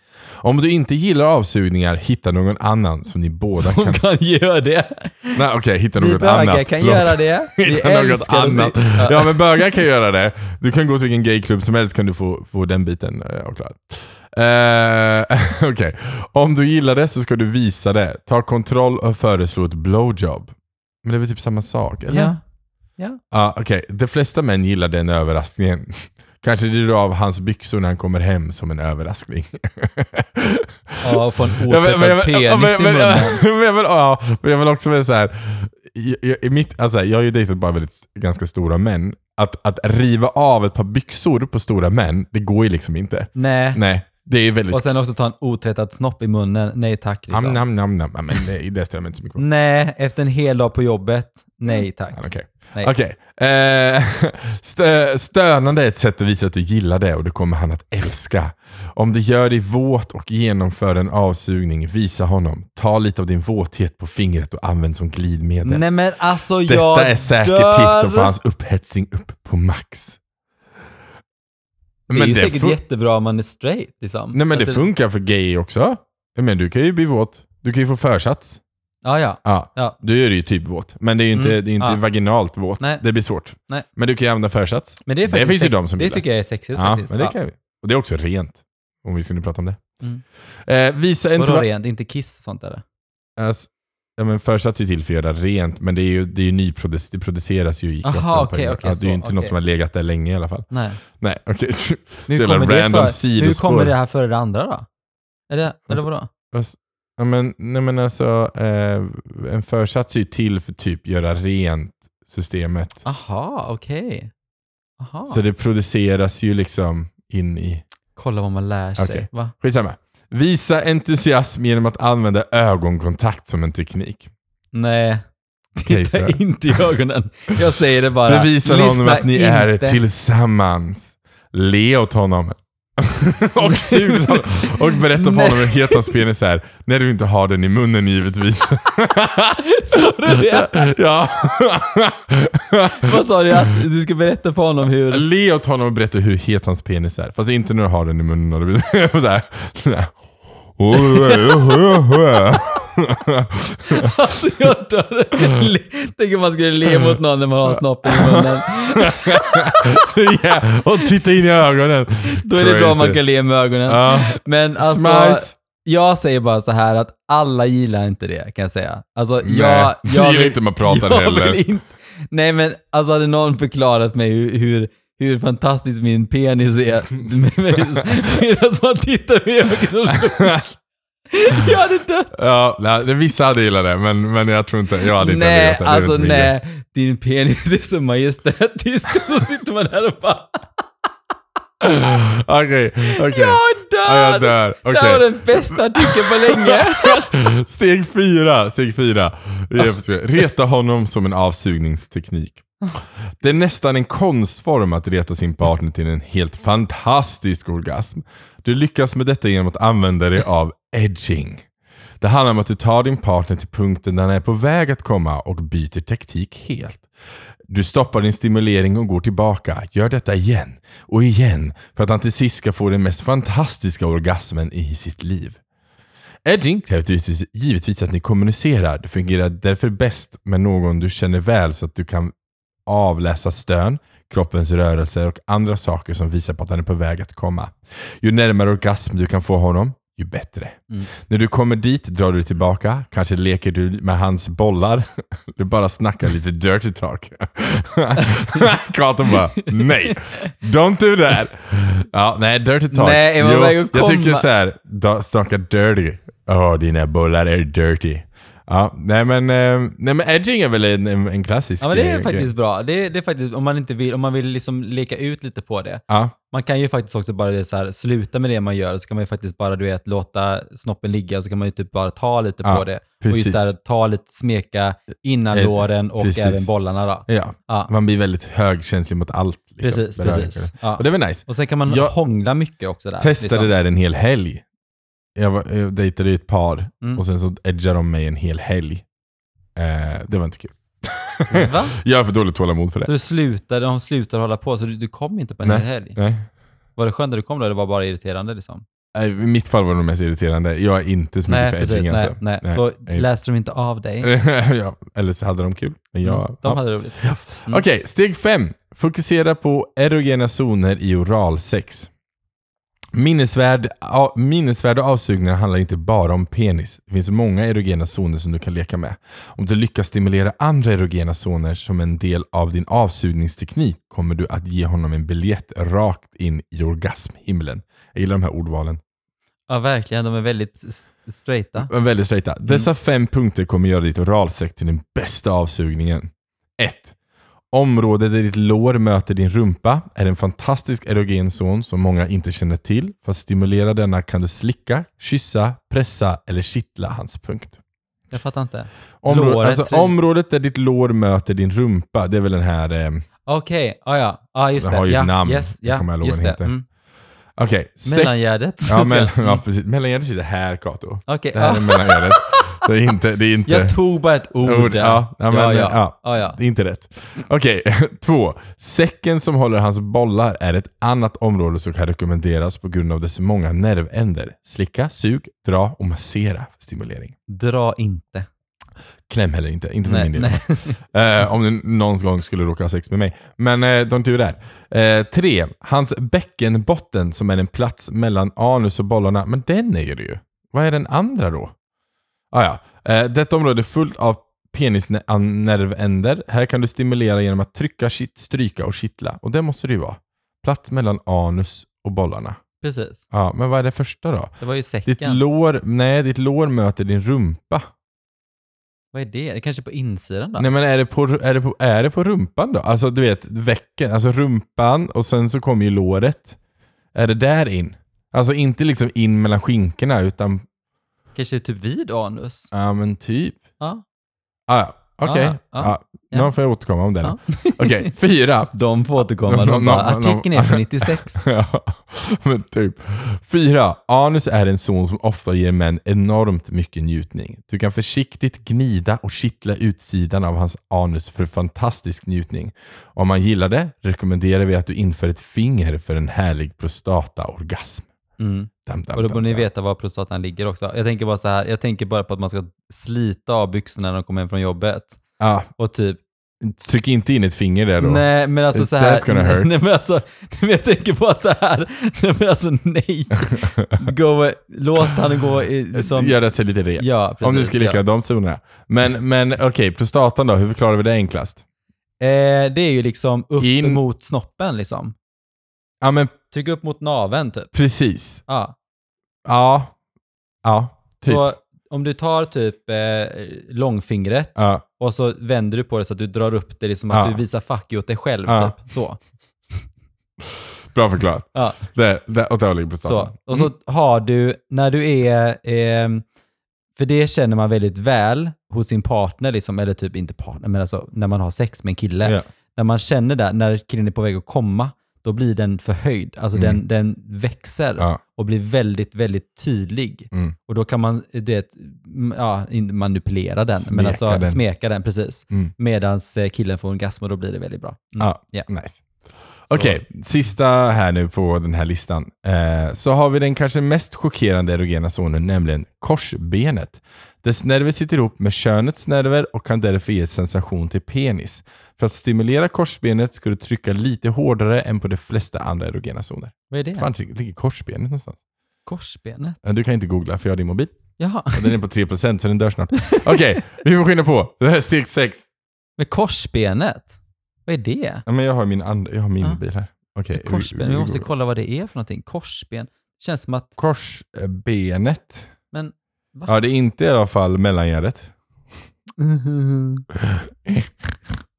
Om du inte gillar avsugningar, hitta någon annan som ni båda Hon kan... kan göra det. Nej, okej, hitta Vi något bögar annat. kan Förlåt. göra det. Vi Hitta något älskar att se- annat. Ja, men bögar kan göra det. Du kan gå till vilken gayklubb som helst kan du få, få den biten eh, avklarad. Eh, Okej, om du gillar det så ska du visa det. Ta kontroll och föreslå ett blowjob. Men det är väl typ samma sak? Eller? Ja. Ja, Okej, de flesta män gillar den överraskningen. Kanske du av hans byxor när han kommer hem som en överraskning. Ja, och få en Ja, men- men- otäppt men- penis i men- munnen. men jag vill- ja, men jag vill också vara så här. Jag, jag, i mitt, alltså, jag har ju dejtat bara väldigt, ganska stora män. att, att riva av ett par byxor på stora män, det går ju liksom inte. Nej. Nej, det är väldigt... Och sen också ta en otvättad snopp i munnen. Nej tack. Liksom. Am, nam, nam, nam. Ja, Men det, det stämmer inte så mycket Mm. på. Nej, efter en hel dag på jobbet. Nej tack. Ja, Okej. Nej. Okej. Eh, stö, stönande är ett sätt att visa att du gillar det och det kommer han att älska. Om du gör dig våt och genomför en avsugning, visa honom. Ta lite av din våthet på fingret och använd som glidmedel. Nej men alltså jag Detta är säkert dör. tips som får hans upphetsning upp på max. Det är ju Men det, säkert fun- jättebra om man är straight. Liksom. Nej, men Så det att funkar för gay också. Men du kan ju bli våt. Du kan ju få försats. Ja, ja. Ja. Ja. Då är det ju typ våt. Men det är ju inte, Mm. det är inte Ja. vaginalt våt. Nej. Det blir svårt. Nej. Men du kan ju använda försats. Men det, är Det faktiskt finns ju sex- de som Det gillar. tycker jag är sexigt Ja, faktiskt. men det Ja. kan vi. Och det är också rent. Om vi skulle prata om det. Mm. Eh, visa en Vadå toalett... rent? Inte kiss och sånt där? Alltså, ja, men försats är ju till för att göra rent, men det, är ju, det, är ju nyproduc- det produceras ju i Aha, kroppen. på okej, en- okej, ja, det är ju så, inte något okej. som har legat där länge i alla fall. Nej. Nej, okej. Så, så Nu jävla kommer, det random för, nu sidospår. kommer det här före det andra då? Är det, eller Alltså- vadå? Alltså, ja, men, nej men alltså, eh, en försats är ju till för typ göra rent systemet. Aha, okej. Aha. Så det produceras ju liksom in i... Kolla vad man lär sig. Okej. Va? Skitsamma. Visa entusiasm genom att använda ögonkontakt som en teknik. Nej, Tejpa. titta inte i ögonen. Jag säger det bara. Bevisa honom Lyssna att ni inte. är tillsammans. Le åt honom. och sug åt honom. Och berätta för Nej. honom hur het hans penis är. När du inte har den i munnen givetvis. Står det det? ja. Vad sa du? Att du ska berätta för honom hur... Le åt honom och berätta hur het hans penis är. Fast inte när du har den i munnen och det blir såhär. Alltså jag dör. Tänk om man skulle le mot någon när man har snoppen i munnen. Så jä- och titta in i ögonen. Då är det bra om man Crazy. kan le med ögonen. Ja. Men alltså, Smiles. jag säger bara så här att alla gillar inte det kan jag säga. Alltså, Nej, jag, det jag gillar inte man pratar jag heller. vill inte- nej men alltså hade någon förklarat mig hur, hur, hur fantastisk min penis är medan man tittar med ögonen Jag hade dött. Ja, nej, det- vissa hade gillat det, men, men jag tror inte, jag hade inte Nej, gillat det. det. är alltså inte min grej. nej. Din penis är så majestätisk och så sitter man där och bara Okej, okej. Jag dör! Ja, jag dör. Det här Okej. var den bästa artikeln på länge. Steg fyra, steg fyra. Vi är på steg- Reta honom som en avsugningsteknik. Det är nästan en konstform att reta sin partner till en helt fantastisk orgasm. Du lyckas med detta genom att använda dig av edging. Det handlar om att du tar din partner till punkten där den är på väg att komma och byter taktik helt. Du stoppar din stimulering och går tillbaka. Gör detta igen och igen för att han till sist ska få den mest fantastiska orgasmen i sitt liv. Edging kräver givetvis- givetvis att ni kommunicerar. Det fungerar därför bäst med någon du känner väl så att du kan avläsa stön, kroppens rörelser och andra saker som visar på att han är på väg att komma. Ju närmare orgasm du kan få honom, ju bättre. Mm. När du kommer dit drar du tillbaka, kanske leker du med hans bollar. Du bara snackar lite dirty talk. Katon bara, nej, don't do that. Ja, nej, dirty talk. Nej, är man på väg att jag tycker komma? så här, da- snacka dirty. Åh, dina bollar är dirty. Ja, nej men, eh, nej men edging är väl en, en en klassisk Ja men det är grej. faktiskt bra. Det, det är faktiskt, om man inte vill, om man vill liksom leka ut lite på det. Ja, Man kan ju faktiskt också bara så här, sluta med det man gör, så kan man ju faktiskt bara du vet, låta snoppen ligga, så kan man ju typ bara ta lite Ja, på det. Och precis. just där, ta lite, smeka innan Eh, låren och precis. även bollarna då. ja. Ja, Man blir väldigt högkänslig mot allt. liksom. precis, Beröring. precis. Ja. Och det var nice. Och sen kan man Jag- hångla mycket också där. testade liksom. det där en hel helg. Jag, var, jag dejtade ju ett par Mm. och sen så edgade de mig en hel helg. Eh, det var inte kul. Va? Jag har för dåligt tålamod för det. Så du slutade, de slutade hålla på, så du, du kom inte på en Nej. hel helg? Nej. Var det skönt när du kom då, eller var det bara irriterande liksom? Nej, I mitt fall var det nog mest irriterande. Jag är inte så mycket Nej, för precis. edging Nej, alltså. nej. Nej. Då Nej. läste de inte av dig. ja, eller så hade de kul. Men jag, Mm, ja. De hade roligt. Mm. Okej, steg fem. Fokusera på erogena zoner i oralsex. Minnesvärd, a, minnesvärda avsugningar handlar inte bara om penis. Det finns många erogena zoner som du kan leka med. Om du lyckas stimulera andra erogena zoner som en del av din avsugningsteknik kommer du att ge honom en biljett rakt in i orgasmhimlen. Jag gillar de här ordvalen. Ja, verkligen. De är väldigt s- straighta. Men väldigt straighta. Mm. Dessa fem punkter kommer göra ditt oralsex till den bästa avsugningen. 1. Området där ditt lår möter din rumpa är en fantastisk erogen zon som många inte känner till. För att stimulera denna kan du slicka, kyssa, pressa eller kittla hans punkt. Jag fattar inte. Området, Låret, alltså, tror- området där ditt lår möter din rumpa, det är väl den här... Eh, Okej, ah, ja. Ja, just Den det. har ju ja, ett namn. Yes, Jag ja, kommer ihåg vad just den det. heter. Mm. Okej. sex- Mellangärdet. Ja, men, ja, Eh, precis. Mellangärdet sitter här, Kato. Okej, Det här är ja. mellangärdet. Det är inte... Det är inte... jag tog bara ett ord. Ord, ja. Ja, men, ja, ja. ja. Ja, ja. Det är inte rätt. Okej, två. Säcken som håller hans bollar är ett annat område som kan rekommenderas på grund av dess många nervänder. Slicka, sug, dra och massera för stimulering. Dra inte. Kläm heller inte, inte för Nej, min del. Eh, om du någon gång skulle råka ha sex med mig. Men eh, don't do that. Eh, tre. Hans bäckenbotten som är en plats mellan anus och bollarna. Men den är ju det ju. Vad är den andra då? Ah, ja. eh, detta område är fullt av penisnervänder. Här kan du stimulera genom att trycka, kitt, stryka och kittla. Och det måste det ju vara. Plats mellan anus och bollarna. Precis. Ja, men vad är det första då? Det var ju Ditt säcken. lår, nej, ditt lår möter din rumpa. Vad är det? Det kanske är på insidan då? Nej men är det, på, är, det på, är det på rumpan då? Alltså du vet, väcken, alltså rumpan och sen så kommer ju låret. Är det där in? Alltså inte liksom in mellan skinkorna utan, Kanske är typ vid anus? ja men typ. Ja. Ah, ja, okej. Ah, ah, ja. Någon får jag återkomma om det Ja. då. Okej, fyra. De får återkomma. De- De bara, de- de- artikeln är från 96. ja, men typ. Fyra. Anus är en zon som ofta ger män enormt mycket njutning. Du kan försiktigt gnida och kittla utsidan av hans anus för fantastisk njutning. Om man gillar det rekommenderar vi att du inför ett finger för en härlig prostataorgasm. Mm. Dam, dam, Och då dam, borde ni dam. veta var prostatan ligger också. Jag tänker bara så här, jag tänker bara på att man ska slita av byxorna när de kommer hem från jobbet. Ja, Och typ, tryck inte in ett finger där då. nej men alltså It's- så här, that's gonna hurt. nej men alltså, nej, men jag tänker bara så här, nej men alltså nej. Gå, låt han gå i, liksom, Eh, Göra sig lite ren. ja precis. Om du ska lyckas de zonerna. Men, men okej, prostatan då. Hur förklarar vi det enklast? ja. eh, Det är ju liksom upp In- mot snoppen liksom. Ja, men Tryck upp mot naveln typ. precis. Ja. Ja. Ja, typ. Så om du tar typ eh, långfingret Ja. och så vänder du på det så att du drar upp det, liksom att Ja. du visar fuck you åt dig själv. Ja. Typ. Så. Bra förklarat. Ja, Där, där, åt det hållet ligger så. prostatan. Och så har du, när du är, ehm, för det känner man väldigt väl hos sin partner, liksom, eller typ inte partner, men alltså när man har sex med en kille. Ja. När man känner det, när killen är på väg att komma, då blir den förhöjd. Alltså den, den växer Mm. Ja. och blir väldigt, väldigt tydlig. Mm. Och då kan man eh, du vet, m- ja, in- manipulera den, men Smeka alltså den. smeka den precis. Mm. Medan killen får orgasm och då blir det väldigt bra. Mm. Ja, Ja. nice. Okej, sista här nu på den här listan. Eh, så har vi den kanske mest chockerande erogena zonen, nämligen korsbenet. Dess nerver sitter ihop med könets nerver och kan därför ge sensation till penis. För att stimulera korsbenet ska du trycka lite hårdare än på de flesta andra erogena zoner. Vad är det? Fan, ligger korsbenet någonstans? Korsbenet? Eh, Du kan inte googla för jag har din mobil. Jaha. Och Den är på 3% så den dör snart. Okej, vi får skynda på. Det här är steg 6. Men korsbenet? Vad är det? Ja, men jag har min, and- jag har min Ja. mobil här. Okej. vi- Korsben, vi vi måste går- kolla vad det är för någonting. Korsben. Känns som att... Korsbenet. Men, va? Ja, det är inte i alla fall mellangärdet.